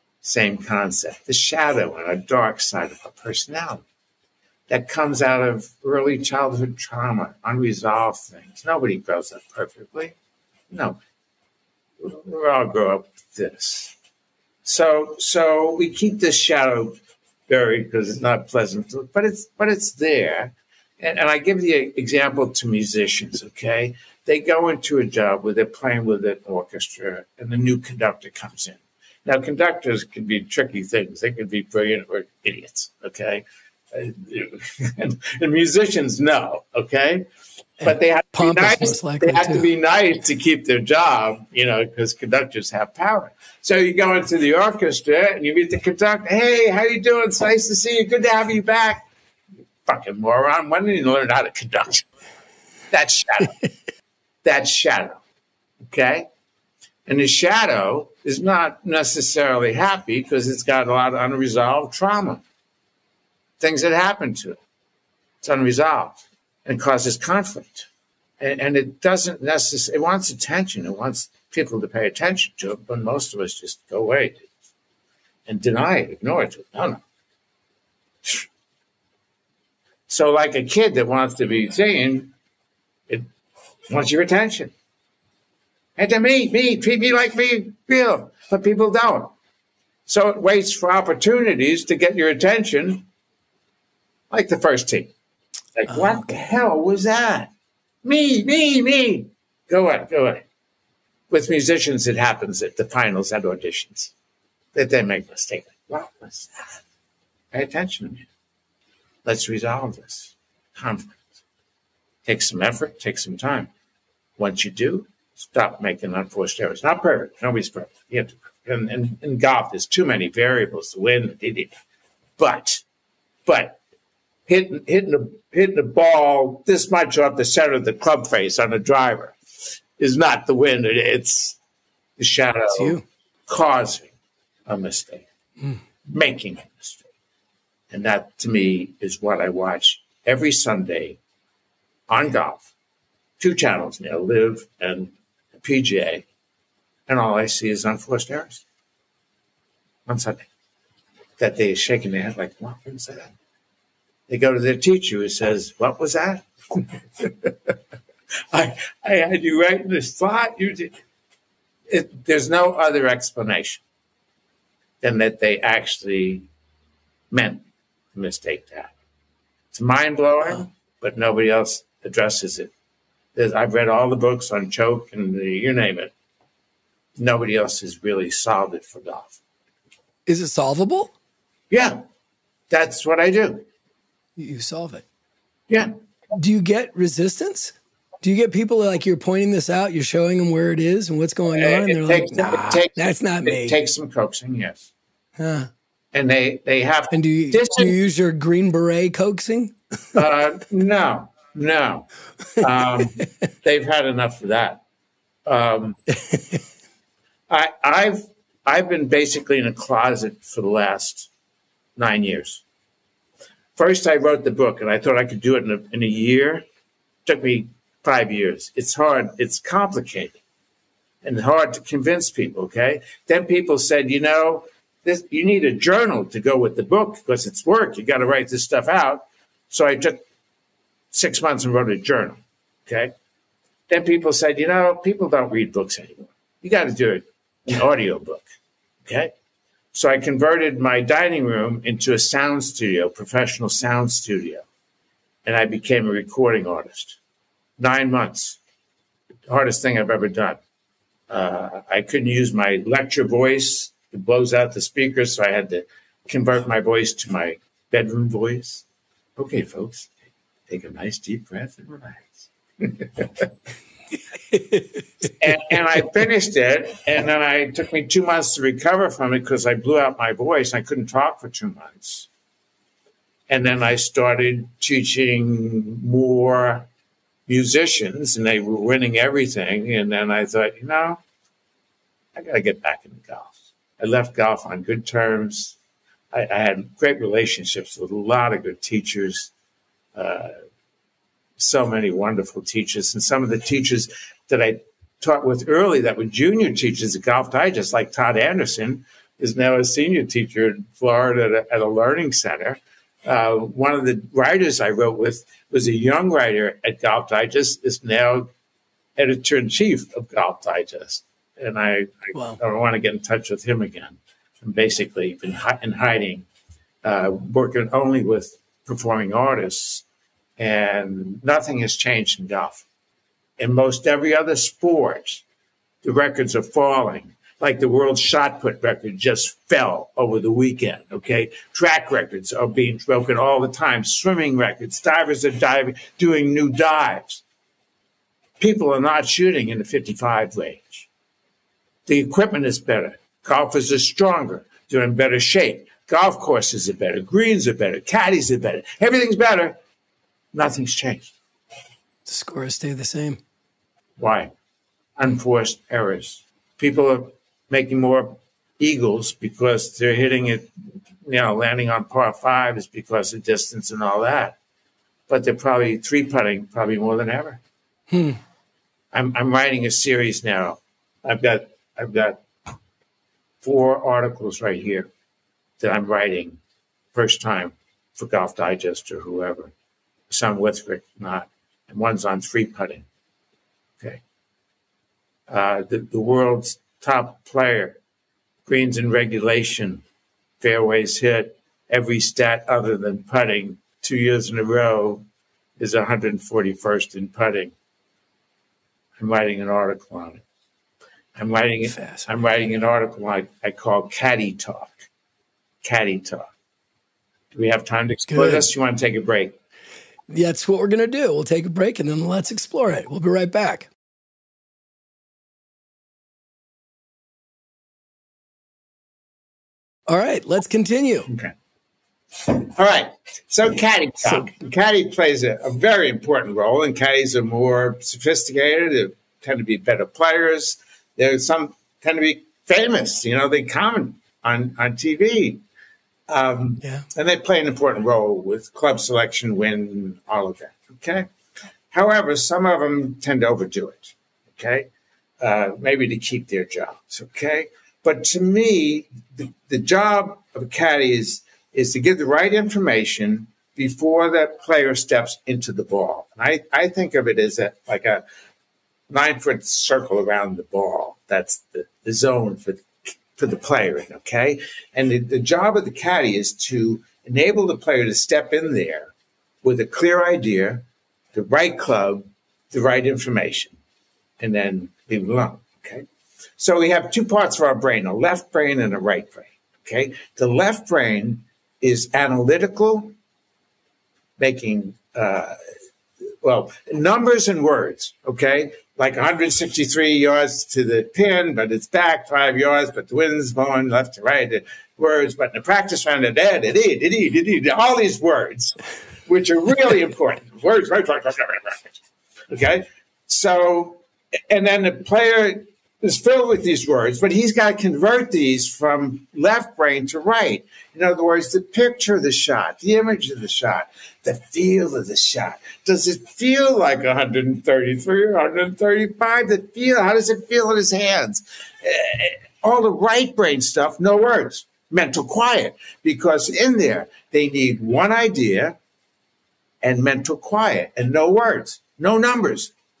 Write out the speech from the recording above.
Same concept, the shadow and a dark side of a personality that comes out of early childhood trauma, unresolved things. Nobody grows up perfectly. No, we all grow up with this. So, so we keep this shadow buried because it's not pleasant, but it's but it's there. And, and I give the example to musicians. Okay, they go into a job where they're playing with an orchestra, and the new conductor comes in. Now, conductors can be tricky things. They can be brilliant or idiots. Okay, uh, and, and musicians know. Okay, but they have to be nice. They have too. to be nice to keep their job, you know, because conductors have power. So you go into the orchestra and you meet the conductor. Hey, how you doing? It's nice to see you. Good to have you back. Fucking moron! When did you learn how to conduct? That shadow. that shadow. Okay, and the shadow is not necessarily happy because it's got a lot of unresolved trauma, things that happened to it. It's unresolved and causes conflict. And, and it doesn't necessarily, it wants attention. It wants people to pay attention to it, but most of us just go away and deny it, ignore it. No, no. So, like a kid that wants to be seen, it wants your attention. And to me, me, treat me like me, real. But people don't. So it waits for opportunities to get your attention, like the first team. Like, oh, what the hell was that? Me, me, me. Go on, go on. With musicians, it happens at the finals and auditions that they make mistakes. What was that? Pay attention. Let's resolve this conflict. Take some effort, take some time. Once you do, stop making unforced errors. Not perfect. Nobody's perfect. You have to, and, and in golf, there's too many variables to win. But, but hitting hitting the hitting the ball this much off the center of the club face on a driver is not the win. It's the shadow it's causing a mistake, mm. making a mistake, and that to me is what I watch every Sunday on golf. Two channels now, LIV and PGA, and all I see is unforced errors on Sunday. That they shaking their head like, "What was that?" They go to their teacher who says, What was that? I, I had you right in this thought. You did. It, there's no other explanation than that they actually meant mistake that. It's mind blowing, but nobody else addresses it. There's, I've read all the books on choke and the, you name it. Nobody else has really solved it for golf. Is it solvable? Yeah, that's what I do you solve it. Yeah. Do you get resistance? Do you get people like you're pointing this out, you're showing them where it is and what's going on? And they're takes, like, nah, takes, that's not me. It takes some coaxing, yes. Huh. And they, they have. And do you, do you use your green beret coaxing? uh, no, no. Um, they've had enough of that. Um, I, I've I've been basically in a closet for the last nine years. First, I wrote the book, and I thought I could do it in a, in a year. It took me five years. It's hard. It's complicated and hard to convince people. Okay. Then people said, you know, this, you need a journal to go with the book because it's work. You got to write this stuff out. So I took six months and wrote a journal. Okay. Then people said, you know, people don't read books anymore. You got to do an audio book. Okay. So I converted my dining room into a sound studio, professional sound studio, and I became a recording artist. Nine months, hardest thing I've ever done. Uh, I couldn't use my lecture voice; it blows out the speakers, so I had to convert my voice to my bedroom voice. Okay, folks, take a nice deep breath and relax. and, and, I finished it, and then I it took me two months to recover from it because I blew out my voice. I couldn't talk for two months, and then I started teaching more musicians, and they were winning everything. And then I thought, you know, I got to get back into golf. I left golf on good terms. I, I had great relationships with a lot of good teachers. Uh, so many wonderful teachers. And some of the teachers that I taught with early that were junior teachers at Golf Digest, like Todd Anderson, is now a senior teacher in Florida at a, at a learning center. Uh, one of the writers I wrote with was a young writer at Golf Digest, is now editor in chief of Golf Digest. And I, wow. I, I want to get in touch with him again. I'm basically been hi- in hiding, uh, working only with performing artists and nothing has changed in golf. In most every other sport, the records are falling. Like the world shot put record just fell over the weekend. Okay. Track records are being broken all the time. Swimming records, divers are diving, doing new dives. People are not shooting in the 55 range. The equipment is better. Golfers are stronger. They're in better shape. Golf courses are better. Greens are better. Caddies are better. Everything's better Nothing's changed. The scores stay the same. Why? Unforced errors. People are making more eagles because they're hitting it, you know, landing on par five is because of distance and all that. But they're probably three putting probably more than ever. Hmm. I'm I'm writing a series now. I've got I've got four articles right here that I'm writing first time for Golf Digest or whoever some Withrick not, and one's on three putting. Okay. Uh, the, the world's top player, greens in regulation, fairways hit, every stat other than putting, two years in a row is 141st in putting. I'm writing an article on it. I'm writing I'm writing an article I, I call Caddy Talk. Caddy Talk. Do we have time to explore this? You want to take a break? That's what we're going to do. We'll take a break and then let's explore it. We'll be right back. All right, let's continue. Okay. All right. So caddy so, caddy plays a, a, very important role, and caddies are more sophisticated. They tend to be better players. There's some tend to be famous. You know, they comment on on TV. Um, yeah. And they play an important role with club selection, win, all of that. Okay. However, some of them tend to overdo it. Okay. Uh, maybe to keep their jobs. Okay. But to me, the, the job of a caddy is, is to give the right information before that player steps into the ball. And I, I think of it as a, like a nine foot circle around the ball. That's the, the zone for for the player okay? And the, the job of the caddy is to enable the player to step in there with a clear idea, the right club, the right information, and then leave it alone, okay? So we have two parts of our brain, a left brain and a right brain, okay? The left brain is analytical, making, uh, well, numbers and words, okay? Like 163 yards to the pin, but it's back five yards, but the wind's blowing left to right. The words, but in the practice round, it did, it did, it did, all these words, which are really important. Words, right, right. Okay. So, and then the player is filled with these words, but he's got to convert these from left brain to right. In other words, the picture of the shot, the image of the shot, the feel of the shot. Does it feel like 133 or 135? The feel, how does it feel in his hands? Eh, all the right brain stuff, no words, mental quiet, because in there they need one idea and mental quiet and no words, no numbers,